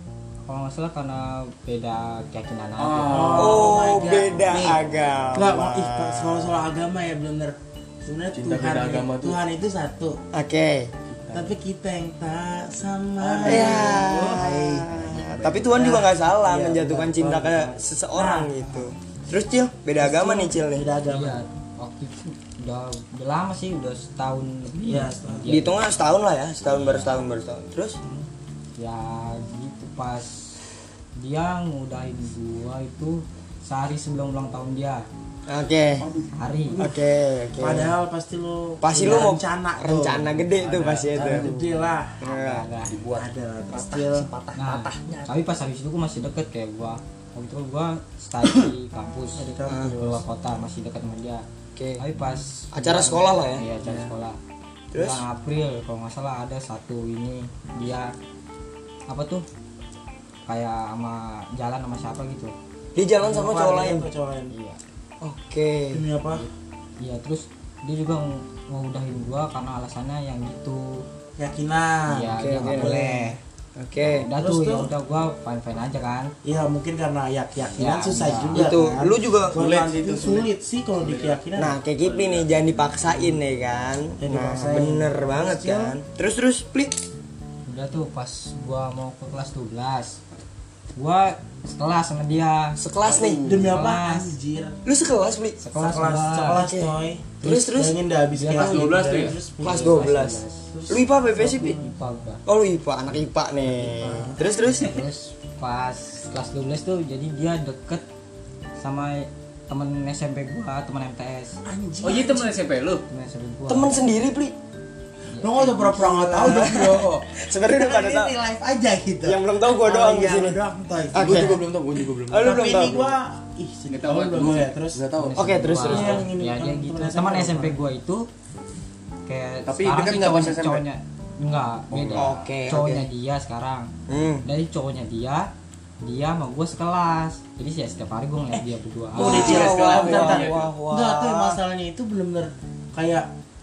kalau nggak salah karena beda keyakinan aja Oh, my God. beda Nih. Enggak, agama. wah, ih, Pak, soal-soal agama ya bener. Sebenarnya Cinta Tuhan, ya, beda agama tuh. Tuhan itu satu, Oke. tapi kita yang tak sama. Ya. Baik. Tapi Tuhan juga nggak salah menjatuhkan cinta ke seseorang gitu. Terus Cil, beda agama nih Cil nih. Beda agama. Iya, waktu itu udah, udah lama sih udah setahun lebih Iya, setahun. Iya. Dihitungnya setahun lah ya, setahun baru setahun baru setahun. Terus ya gitu pas dia ngudahin gua itu sehari sebelum ulang tahun dia Oke. hari Oke, oke. Padahal pasti lu Iya. Pasti punya lu mau rencana tuh. rencana gitu ya. gede tuh pasti itu. Rencana gede lah. Nah, Nah, Buat ada lah kecil. nah tapi pas habis itu gue masih deket kayak gua waktu itu gua stay di kampus Nah, Di kampus. keluar kota masih dekat sama dia Oke. tapi pas Acara sekolah lah ya? iya acara sekolah Terus? bulan April kalau nggak salah ada satu ini dia apa tuh kayak sama jalan sama siapa gitu Dia jalan sama cowok lain. Sama cowok lain. iya Oke. Demi apa? iya terus dia juga ng- ngeudahin gua karena alasannya yang gitu Yakinan. iya oke, dia nggak oke. boleh Oke. udah Terus tuh tuh? ya udah gua fine fine aja kan Iya mungkin karena yak yakinan Ya, susah iya. juga Itu kan. lu juga sulit sih itu, itu sulit sih kalau di keyakinan. Nah, kayak Kipli nih jangan dipaksain ya kan. Jangan Nah, dipaksain. bener banget kan. Terus terus Pli. udah tuh pas gua mau ke kelas 12 gua sekelas sama dia Sekelas nih. demi apa Kelas. anjir? Lu sekelas, Pli. sekelas Sekelas gua. sekelas Oke. coy. Terus, terus? Pengen udah habis kelas 12 tuh ya? Kelas 12. Lu IPA apa IPS sih, Pli? IPA gua. Oh, lu IPA, anak IPA nih. Terus terus. terus pas kelas 12 tuh jadi dia deket sama temen SMP gua temen MTS Oh iya temen SMP lu? temen SMP gua Temen sendiri, Pli. Lu nggak udah pura-pura nggak tahu dong bro. Sebenarnya udah pada Ini tahu. di live aja gitu. Yang Ah, belum tahu gua doang di Iya, sini. Ah, lu doang coy. Oke. Gue juga belum tau, gue juga belum Oh, tau. lu Tapi belum ini tahu. gua ih sedikit tahu, tahu dulu ya terus. Nggak tahu. Temen Oke, SMP terus, gua. terus. Yang ini, ya dia temen- gitu temen teman SMP. SMP gua itu kayak Tapi sekarang deket sih nggak pas cowoknya- SMP? cowoknya enggak beda enggak. Oke, cowoknya oke. dia sekarang Hmm. dari cowoknya dia dia sama gue sekelas jadi sih setiap hari gue Eh, ngeliat dia berdua Oh, udah Wah, jelas wah, kalau wah, bentar, bentar. wah, wah. Enggak tuh masalahnya itu bener-bener kayak